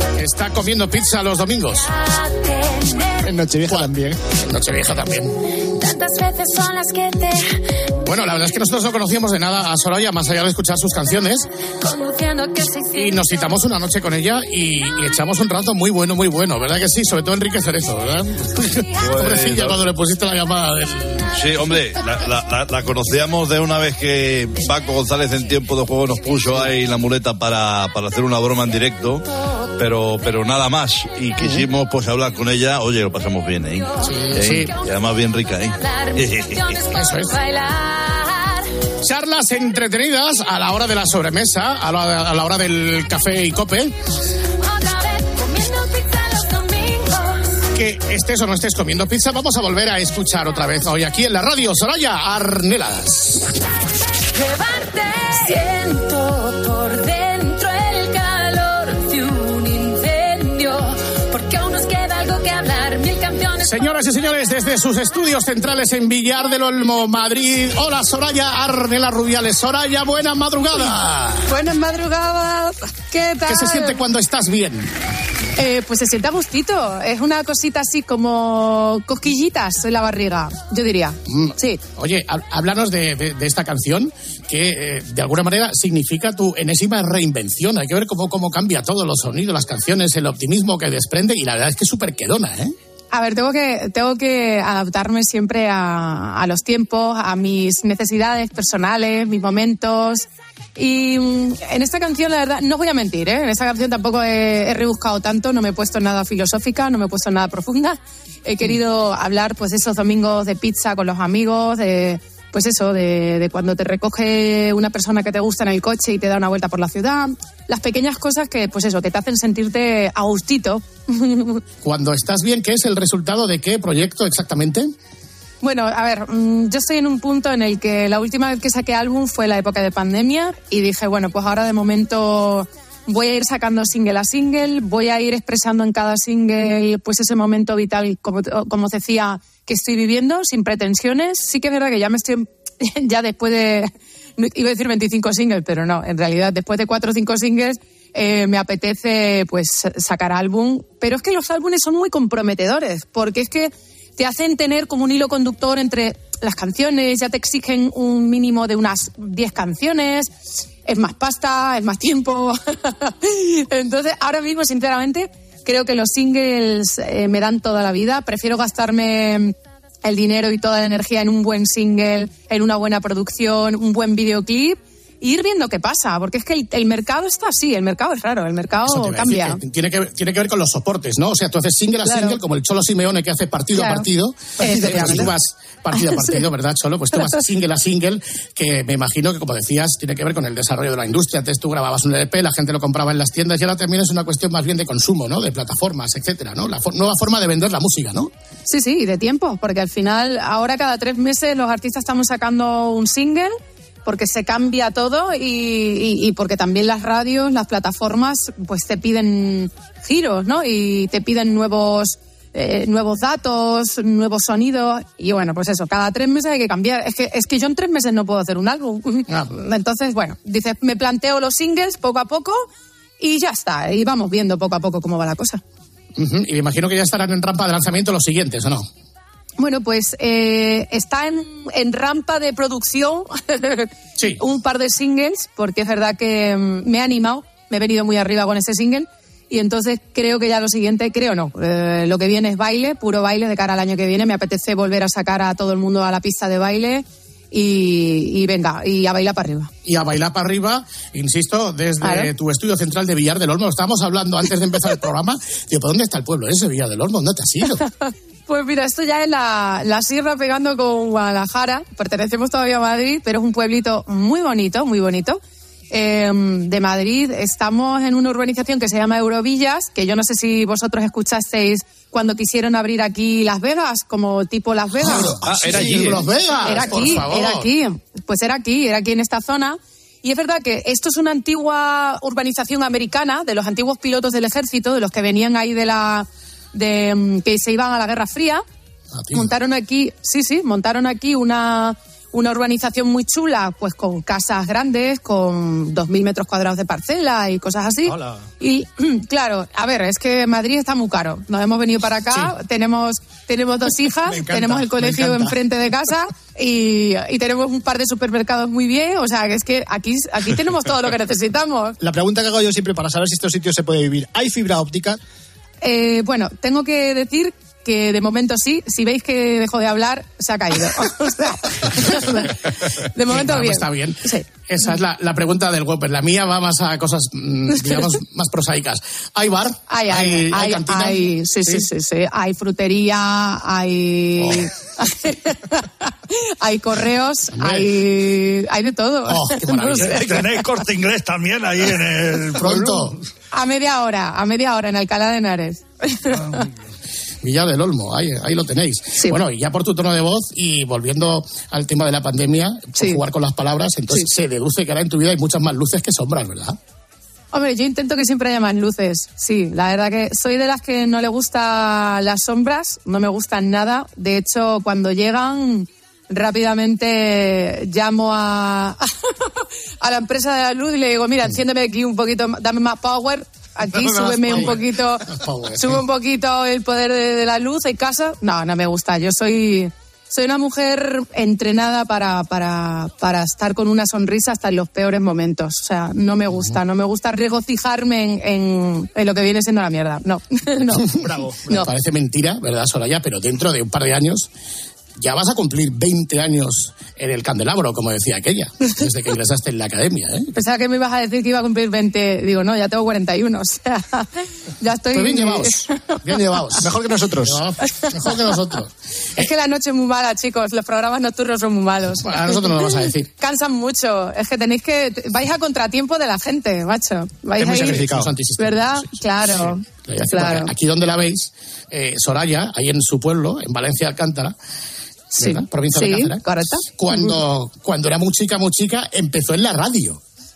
Está comiendo pizza los domingos. En Nochevieja también. Nochevieja también. tantas veces son las que te Bueno, la verdad es que nosotros no conocíamos de nada a Soraya, más allá de escuchar sus canciones. Y nos citamos una noche con ella y, y echamos un rato muy bueno, muy bueno, ¿verdad que sí? Sobre todo Enrique Cerezo, ¿verdad? Pobrecilla cuando le pusiste la llamada. del- Sí, hombre, la, la- la- la conocíamos de una vez que Paco González en tiempo de juego nos puso ahí la muleta para, para hacer una broma en directo, pero, pero nada más. Y quisimos pues hablar con ella, oye, lo pasamos bien, ¿eh? ¿Eh? sí. Y además bien rica, ¿eh? Eso es. bailar. Charlas entretenidas a la hora de la sobremesa, a la, a la hora del café y cope. Que estés o no estés comiendo pizza, vamos a volver a escuchar otra vez hoy aquí en la radio Soraya Arnelas. Levante. Siento por dentro el calor de un incendio. Porque aún nos queda algo que hablar. Mil canciones. Señoras y señores, desde sus estudios centrales en Villar del Olmo, Madrid. Hola, Soraya Arnela Rubiales. Soraya, buena madrugada. Buenas madrugadas. ¿Qué tal? ¿Qué se siente cuando estás bien? Eh, pues se siente a gustito. Es una cosita así como cosquillitas en la barriga, yo diría. Mm. Sí. Oye, há- háblanos de, de- de esta canción que eh, de alguna manera significa tu enésima reinvención. Hay que ver cómo, cómo cambia todo, los sonidos, las canciones, el optimismo que desprende y la verdad es que es súper quedona, ¿eh? A ver, tengo que, tengo que adaptarme siempre a, a los tiempos, a mis necesidades personales, mis momentos. Y mm, en esta canción, la verdad, no voy a mentir, ¿eh? En esta canción tampoco he, he rebuscado tanto, no me he puesto nada filosófica, no me he puesto nada profunda. He querido hablar, pues, esos domingos de pizza con los amigos, de, pues eso, de, de cuando te recoge una persona que te gusta en el coche y te da una vuelta por la ciudad. Las pequeñas cosas que, pues eso, que te hacen sentirte a gustito. Cuando estás bien, ¿qué es el resultado de qué proyecto exactamente? Bueno, a ver, mm, yo estoy en un punto en el que la última vez que saqué álbum fue la época de pandemia y dije, bueno, pues ahora de momento voy a ir sacando single a single, voy a ir expresando en cada single pues ese momento vital, como, como decía, que estoy viviendo, sin pretensiones. Sí que es verdad que ya me estoy, ya después de, iba a decir 25 singles, pero no, en realidad después de 4 o 5 singles eh, me apetece pues sacar álbum, pero es que los álbumes son muy comprometedores, porque es que te hacen tener como un hilo conductor entre las canciones, ya te exigen un mínimo de unas 10 canciones, es más pasta, es más tiempo. Entonces, ahora mismo, sinceramente, creo que los singles eh, me dan toda la vida. Prefiero gastarme el dinero y toda la energía en un buen single, en una buena producción, un buen videoclip. E ir viendo qué pasa, porque es que el, el mercado está así, el mercado es raro, el mercado a cambia. decir, que tiene, que, ver- tiene que ver con los soportes, ¿no? O sea, tú haces single a Claro. single, como el Cholo Simeone que hace partido a Claro. partido. Efectivamente. Pues tú vas partido a partido, Sí. ¿verdad, Cholo? Pues tú vas single a single, que me imagino que, como decías, tiene que ver con el desarrollo de la industria. Antes tú grababas un LP, la gente lo compraba en las tiendas y ahora también es una cuestión más bien de consumo, ¿no? De plataformas, etcétera, ¿no? La fo- nueva forma de vender la música, ¿no? Sí, sí, y de tiempo, porque al final, ahora cada tres meses los artistas estamos sacando un single, porque se cambia todo y, y- y porque también las radios, las plataformas, pues te piden giros, ¿no? Y te piden nuevos, eh, nuevos datos, nuevos sonidos. Y bueno, pues eso, cada tres meses hay que cambiar. Es que, es que yo en tres meses no puedo hacer un álbum. Entonces, bueno, dices, me planteo los singles poco a poco y ya está. Y vamos viendo poco a poco cómo va la cosa. Y me imagino que ya estarán en rampa de lanzamiento los siguientes, ¿o no? Bueno, pues eh, está en, en rampa de producción un par de singles, porque es verdad que mm, me he animado, me he venido muy arriba con ese single. Y entonces creo que ya lo siguiente, creo no, eh, lo que viene es baile, puro baile de cara al año que viene. Me apetece volver a sacar a todo el mundo a la pista de baile y, y venga, y a bailar para arriba. y a bailar para arriba, insisto, desde tu estudio central de Villar del Olmo. Estábamos hablando antes de empezar el programa. Digo, ¿por dónde está el pueblo ese, Villar del Olmo? ¿Dónde te has ido? Pues mira, esto ya es la, la sierra pegando con Guadalajara. Pertenecemos todavía a Madrid, pero es un pueblito muy bonito, muy bonito. Eh, de Madrid estamos en una urbanización que se llama Eurovillas, que yo no sé si vosotros escuchasteis cuando quisieron abrir aquí Las Vegas, como tipo Las Vegas. Ah, era allí. Las Vegas, Era por aquí, favor. era aquí. Pues era aquí, era aquí en esta zona. Y es verdad que esto es una antigua urbanización americana de los antiguos pilotos del ejército, de los que venían ahí de la. De mm, que se iban a la Guerra Fría. montaron aquí, sí, sí, montaron aquí una, una urbanización muy chula, pues con casas grandes, con 2.000 metros cuadrados de parcela y cosas así. Hola. Y claro, a ver, es que Madrid está muy caro. Nos hemos venido para acá, tenemos, tenemos dos hijas, encanta, tenemos el colegio enfrente de casa y, y tenemos un par de supermercados muy bien. O sea, que es que aquí, aquí tenemos todo lo que necesitamos. La pregunta que hago yo siempre para saber si estos sitios se puede vivir. ¿Hay fibra óptica? Eh, bueno, tengo que decir que de momento sí. Si veis que dejo de hablar, se ha caído. O sea, de momento bien. Está bien. Sí. Esa es la, la pregunta del web. La mía va más a cosas, mm, digamos, más prosaicas. ¿Hay bar? Hay, hay, ¿Hay, hay, cantina? hay- sí, sí, sí, sí. Hay frutería, hay. hay correos, hay, hay de todo. Oh, qué No maravilla. sé. Tenéis corte inglés también ahí en el Pronto. A media hora, a media hora en Alcalá de Henares. Villar del Olmo, ahí, ahí lo tenéis. Bueno, y ya por tu tono de voz y volviendo al tema de la pandemia, por jugar con las palabras, entonces se deduce que ahora en tu vida hay muchas más luces que sombras, ¿verdad? Hombre, yo intento que siempre haya más luces. Sí, la verdad que soy de las que no le gustan las sombras, no me gustan nada. De hecho, cuando llegan, rápidamente llamo a, a la empresa de la luz y le digo, mira, enciéndeme aquí un poquito, dame más power. Aquí súbeme un poquito, sube un poquito el poder de, de la luz en casa. No, no me gusta. Yo soy, soy una mujer entrenada para, para, para estar con una sonrisa hasta en los peores momentos. O sea, no me gusta, no me gusta regocijarme en, en, en lo que viene siendo la mierda. No, no. Bravo. No. Parece mentira, ¿verdad, Soraya? Pero dentro de un par de años ya vas a cumplir 20 años en el candelabro, como decía aquella, desde que ingresaste en la academia, ¿eh? Pensaba que me ibas a decir que iba a cumplir 20. Digo, no, ya tengo 41. O sea, ya estoy. Pues bien llevados, bien llevados. Mejor que nosotros. No, mejor que nosotros. Es que la noche es muy mala, chicos. Los programas nocturnos son muy malos. Bueno, a nosotros no lo vas a decir. Cansan mucho. Es que tenéis que. Vais a contratiempo de la gente, macho. Vais Es muy a ir-. ¿Verdad? Sí, sí. Claro. Claro. Aquí donde la veis, eh, Soraya, ahí en su pueblo, en Valencia Alcántara, Sí. ¿verdad? provincia de Sí, Cáceres. correcto. Cuando, cuando era muy chica, muy chica, empezó en la radio.